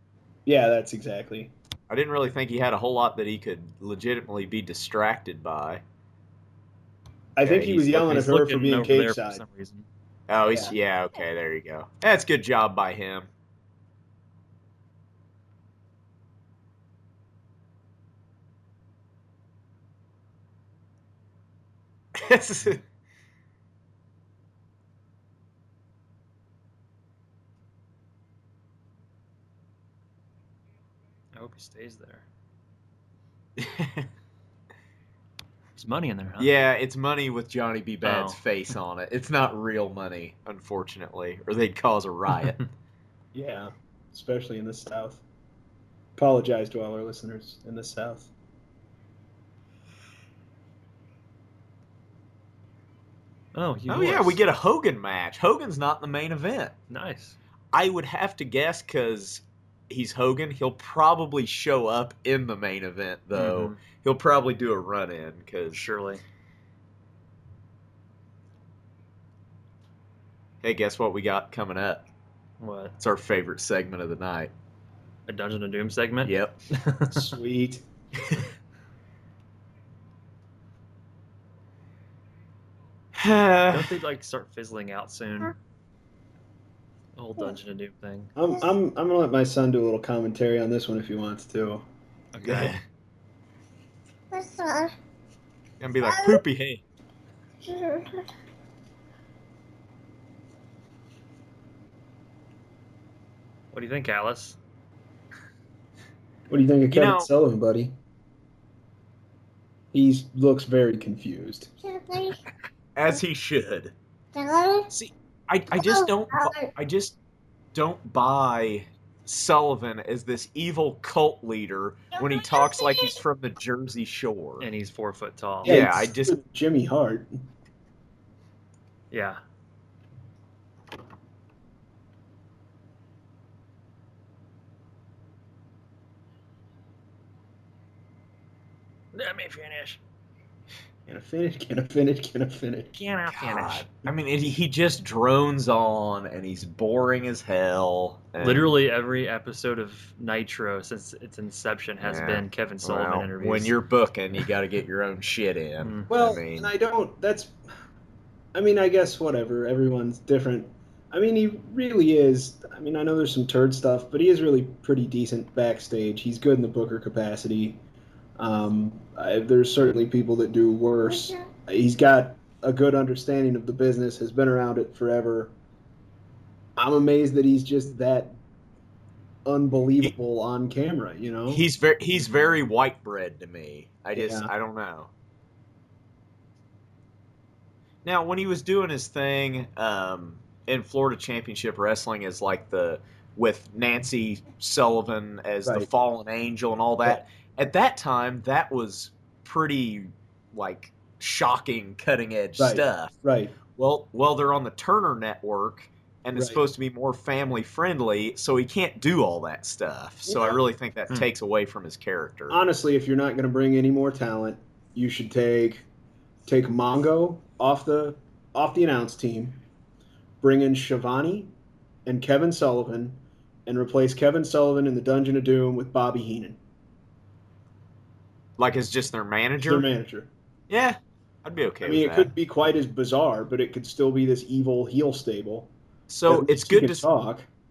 Yeah, that's exactly. I didn't really think he had a whole lot that he could legitimately be distracted by. I Yeah, think he he's was look- yelling He's at her for looking being over cage there for side. some reason. Oh, he's yeah. Okay, there you go. That's good job by him. I hope he stays there. There's money in there, huh? Yeah, it's money with Johnny B. Bad's Oh. face on it. It's not real money, unfortunately, or they'd cause a riot. Yeah, especially in the South. Apologize to all our listeners in the South. Oh, he oh was. yeah, we get a Hogan match. Hogan's not in the main event. nice. I would have to guess because he's Hogan. He'll probably show up in the main event though. He'll probably do a run in Mhm. because surely. hey, guess what we got coming up? What It's our favorite segment of the night. a Dungeon of Doom segment? Yep. Sweet. Don't they like start fizzling out soon? The whole Dungeon of Doom thing. I'm, I'm, I'm going to let my son do a little commentary on this one if he wants to. Gonna What's wrong? be like poopy hey. What do you think, Alice? What do you think You of Kevin know- Sullivan, buddy? He looks very confused. As he should. Dollar? I, I just Oh, don't bu- Robert. I just don't buy Sullivan as this evil cult leader when he talks like he's from the Jersey Shore. And he's four foot tall. Yeah. it's I just- Jimmy Hart. Yeah. Let me finish. Can I finish? Can I finish? Can I finish? Can I finish? God. I mean, and he- he just drones on, and he's boring as hell. and- Literally every episode of Nitro since its inception has Yeah. been Kevin Sullivan well, interviews. when you're booking, you got to get your own shit in. Mm. Well, I mean- and I don't. That's. I mean, I guess whatever. Everyone's different. I mean, he really is. I mean, I know there's some turd stuff, but he is really pretty decent backstage. He's good in the Booker capacity. Um, I, there's certainly people that do worse. He's got a good understanding of the business. Has been around it forever. I'm amazed that he's just that unbelievable on camera. You know, He's very he's very white bread to me. I just Yeah. I don't know. Now, when he was doing his thing um, in Florida Championship Wrestling as like the with Nancy Sullivan as the Right. fallen angel and all that, at that time that was pretty like shocking cutting edge Right. stuff. right. Well, well, they're on the Turner Network, and it's Right. supposed to be more family friendly, so he can't do all that stuff. So I Yeah. Uh, really think that Hmm. takes away from his character. honestly, if you're not going to bring any more talent, you should take take Mongo off the off the announce team, bring in Shivani and Kevin Sullivan, and replace Kevin Sullivan in the Dungeon of Doom with Bobby Heenan, Like as just their manager. their manager. yeah, I'd be okay I mean, it with that. could be quite as bizarre, but it could still be this evil heel stable. At So least it's you good can to talk.